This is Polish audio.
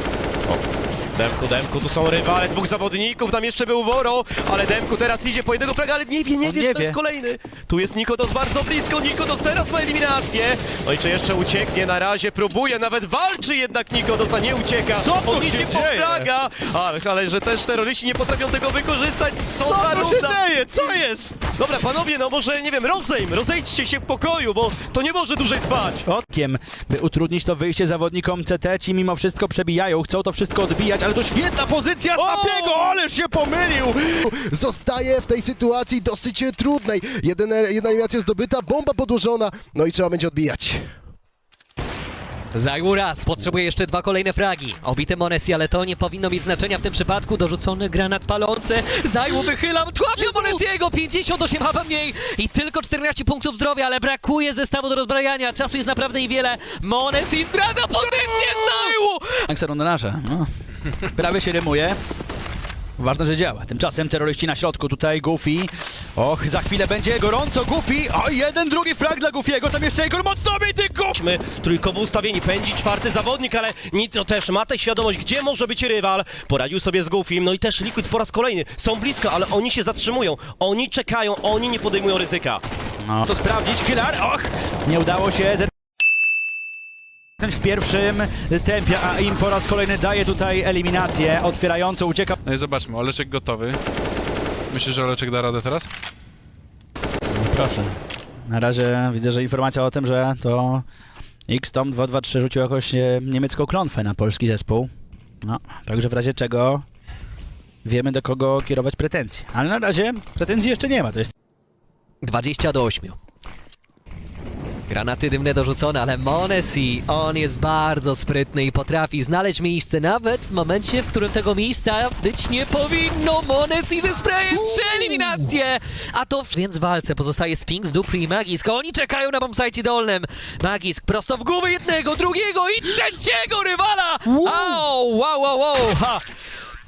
Demku, Demku, tu są rywale, dwóch zawodników, tam jeszcze był Woro, ale Demku teraz idzie po jednego fraga, ale nie wie, nie On wie, nie że to wie. jest kolejny. Tu jest Nikodos bardzo blisko, Nikodos teraz ma eliminację. No i czy jeszcze ucieknie, na razie próbuje, nawet walczy jednak Nikodos, a nie ucieka. Co tu On się idzie po dzieje? fraga, ale, ale że też terroryści nie potrafią tego wykorzystać, co za Co jest? Dobra, panowie, no może, nie wiem, rozejm, rozejdźcie się w pokoju, bo to nie może dłużej trwać. Odkiem, by utrudnić to wyjście zawodnikom CT, ci mimo wszystko przebijają, chcą to wszystko odbijać, ale to świetna pozycja Snapiego, ależ się pomylił! Zostaje w tej sytuacji dosyć e, trudnej. Jeden, jedna eliminacja zdobyta, bomba podłożona, no i trzeba będzie odbijać. Zajł raz, potrzebuje jeszcze dwa kolejne fragi. Obity Monesi, ale to nie powinno mieć znaczenia w tym przypadku. Dorzucony granat palący. Zajł wychylam, trafia Monesiego, 58 HP mniej i tylko 14 punktów zdrowia, ale brakuje zestawu do rozbrajania. Czasu jest naprawdę niewiele. Monesi zdradza pozycję Zajłu! Akseron na nasze. No. Prawie się rymuje. Ważne, że działa. Tymczasem terroryści na środku, tutaj Goofy. Och, za chwilę będzie gorąco Goofy. O, jeden, drugi frag dla Goofiego, tam jeszcze jego mocno bity Goofy! Trójkowo ustawieni, pędzi czwarty zawodnik, ale Nitro też ma tę świadomość, gdzie może być rywal. Poradził sobie z Goofim, no i też Liquid po raz kolejny. Są blisko, ale oni się zatrzymują, oni czekają, oni nie podejmują ryzyka. No. To sprawdzić, Killer, och! Nie udało się. W pierwszym tempie, a im po raz kolejny daje tutaj eliminację otwierającą, ucieka. No i zobaczmy, Oleczek gotowy. Myślisz, że Oleczek da radę teraz? Proszę. Na razie widzę, że informacja o tym, że to X-Tom 223 rzucił jakąś e, niemiecką klątwę na polski zespół. No, także w razie czego wiemy do kogo kierować pretensje. Ale na razie pretensji jeszcze nie ma, to jest 20 do 8. Granaty dymne dorzucone, ale Monesi, on jest bardzo sprytny i potrafi znaleźć miejsce nawet w momencie, w którym tego miejsca być nie powinno. Monesi ze sprayem, trzy eliminacje! A to więc w walce pozostaje Spinks, Dupli i Magisk. Oni czekają na bombsite dolnym. Magisk prosto w głowę jednego, drugiego i trzeciego rywala! Au, wow, wow, wow! Ha.